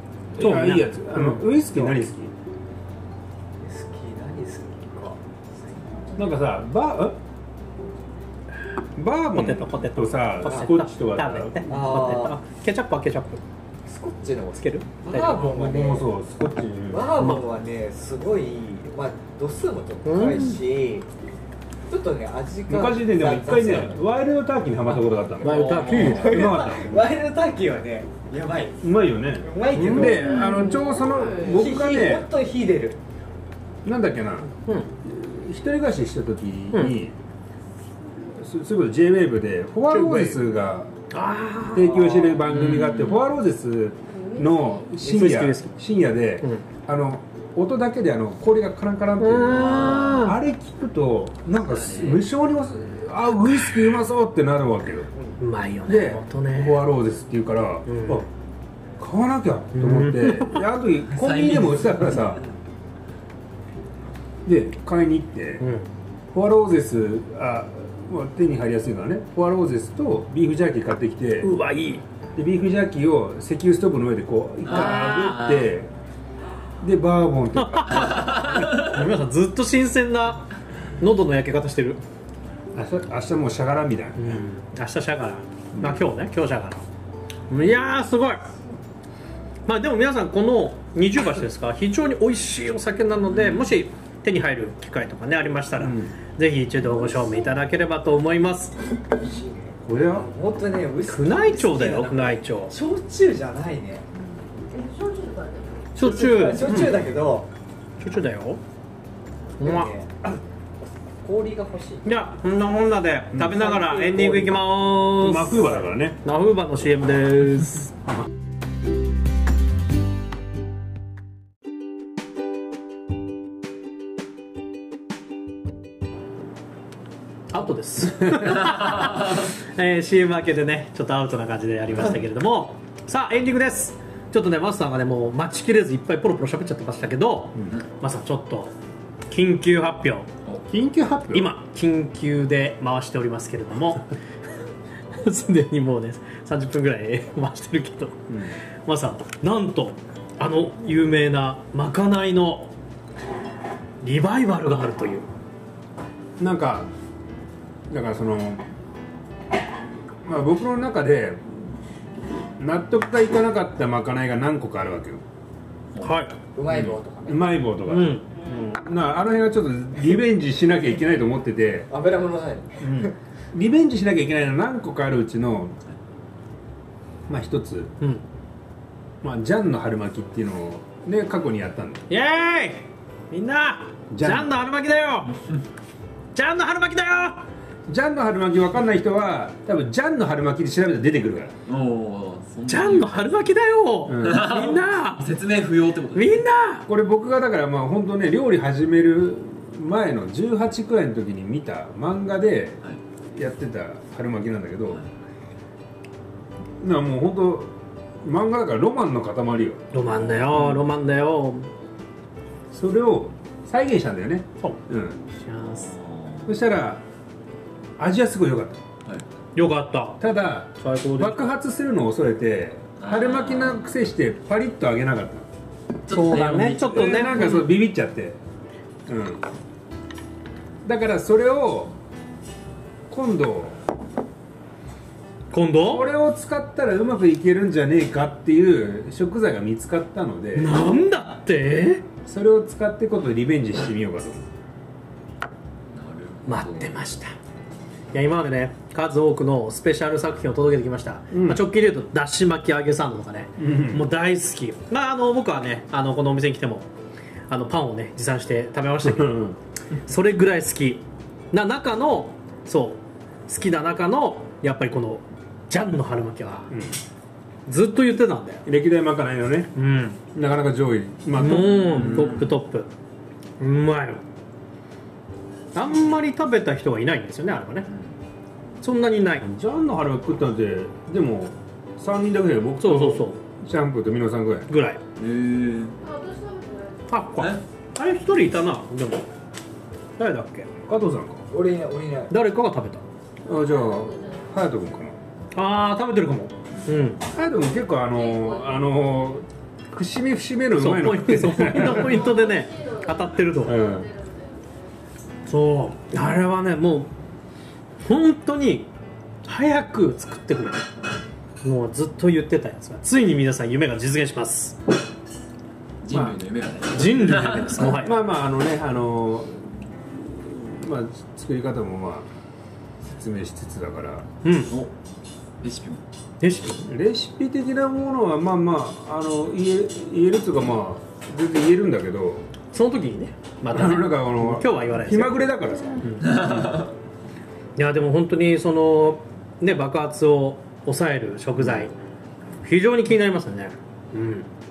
ウイそうあいいやつあのウイスキー何好スキー何好きかきなんかさバーえバーボポテトポテントとさポテトスコッチとかさ食べてあーポテトケチャップはケチャップスコッチの方が好つきけるバーボンは僕ねもそうスコッチにバーボンはねすごいまあ度数も高いし、ちょっとね味が昔ねでも一回雑ねなワイルドターキーにハマったことがあったのワイルドターキーうまかったワイルドターキーはねやばいうまいよねうまいけどであのちょうどその僕がひひね本当に火出るなんだっけなうん一人暮らしした時に、そそれこそ JWAVE でフォアローゼスがあ提供してる番組があってフォアローゼスの深ウイスキーウイ夜スキー深夜で、うんあの音だけであの氷がカランカランっていううのんあれ聞くとなんかす無性におすあウイスキーうまそうってなるわけよーうまいよねでほんフとねォアローゼスっていうから、んあ買わなきゃと思って、であの時コンビニでも売ってたからさで買いに行って、うんフォアローゼスあまあ手に入りやすいからねフォアローゼスとビーフジャーキー買ってきてうわいいでビーフジャーキーを石油ストーブの上でこう一回炙ってでバーボンとか 皆さんずっと新鮮な喉の焼け方してるあ明日明日もうしゃがらみだようん、明日社から、まあ今日ね今日社からいやーすごいまあでも皆さんこの二重橋 ですか非常に美味しいお酒なので、もし手に入る機会とかねありましたら、んぜひ一度ご賞味いただければと思います美味しいねこれは本当にねウイスキー宮内庁だよ宮内庁焼酎じゃないね焼酎からでも焼酎うん焼酎だけど、焼酎だようまっね氷が欲しいじゃあこんなこんなで食べながらエンディングいきまーすマフーバだからねナフーバの CM ですアウトです えー、CM 明けでねちょっとアウトな感じでやりましたけれどもさあエンディングですちょっとねマスさんがねもう待ちきれずいっぱいポロポロ喋っちゃってましたけど、マスさんちょっと緊急発表緊急発表今緊急で回しておりますけれど もすでにもうね30分ぐらい 回してるけど、まあさなんとあの有名なまかないのリバイバルがあるというなんかだからそのまあ僕の中で納得がいかなかったまかないが何個かあるわけよはいうまい棒とかね、うまい棒とか、うんなあの辺はちょっとリベンジしなきゃいけないと思ってて油ものないのリベンジしなきゃいけないのは何個かあるうちのまあ一つ、うんまあ、ジャンの春巻きっていうのをね過去にやったんだイエーイみんなジジャンャンの春巻きだ よジャンの春巻きだよジャンの春巻き分かんない人は多分ジャンの春巻きで調べたら出てくるからおおそんなにジャンの春巻きだよ、うんみんな説明不要ってことみんなこれ僕がだからまあ本当ね料理始める前の18くらいの時に見た漫画でやってた春巻きなんだけど、なもう本当漫画だからロマンの塊よロマンだよロマンだよそれを再現したんだよねそううんしますそしたら味はすごい良かっよかったたただ最高です爆発するのを恐れてあー春巻きな癖してパリッと揚げなかったそうだねちょっとでねなんかそうビビっちゃってうんだからそれを今度今度これを使ったらうまくいけるんじゃねえかっていう食材が見つかったのでなんだってそれを使って今度リベンジしてみようかと待ってましたいや今までね数多くのスペシャル作品を届けてきました、うんまあ、直近で言うとだし巻き揚げサンドとかね、んもう大好きまああの僕はねあのこのお店に来てもあのパンをね持参して食べましたけどうんそれぐらい好きな中のそう好きな中のやっぱりこのジャンの春巻きはずっと言ってたんだよ歴代まかないのねうんなかなか上位まあもううんトップトップうまいあんまり食べた人がいないんですよねあれはねそんなにないジャンの春巻き食ったんてでも3人だけで僕そうそうとそシャンプーとミノさんぐらいうぐらいえー、あ私食べてあないこえあれ一人いたなでも誰だっけ加藤さんか俺いない俺いない誰かが食べあじゃあ隼人君かなたあー食べてるかもうん隼人君結構あのあの節目節目のうそまういのポイント食そうっポてイるントポイントでね当たってると、 うんそうあれはねもう本当に早く作ってくれもうずっと言ってたやつがついに皆さん夢が実現します人類の夢がね、人類の夢ですもはやまあまああのねあのまあ作り方もまあ説明しつつだからうんおレシピもレシピレシピ的なものはまあまああの言え言えるっていうかまあ全然言えるんだけどその時にねまあたのねなんかあの今日は言わないです気よまぐれだからさいやでも本当にそのね爆発を抑える食材非常に気になりますよねうん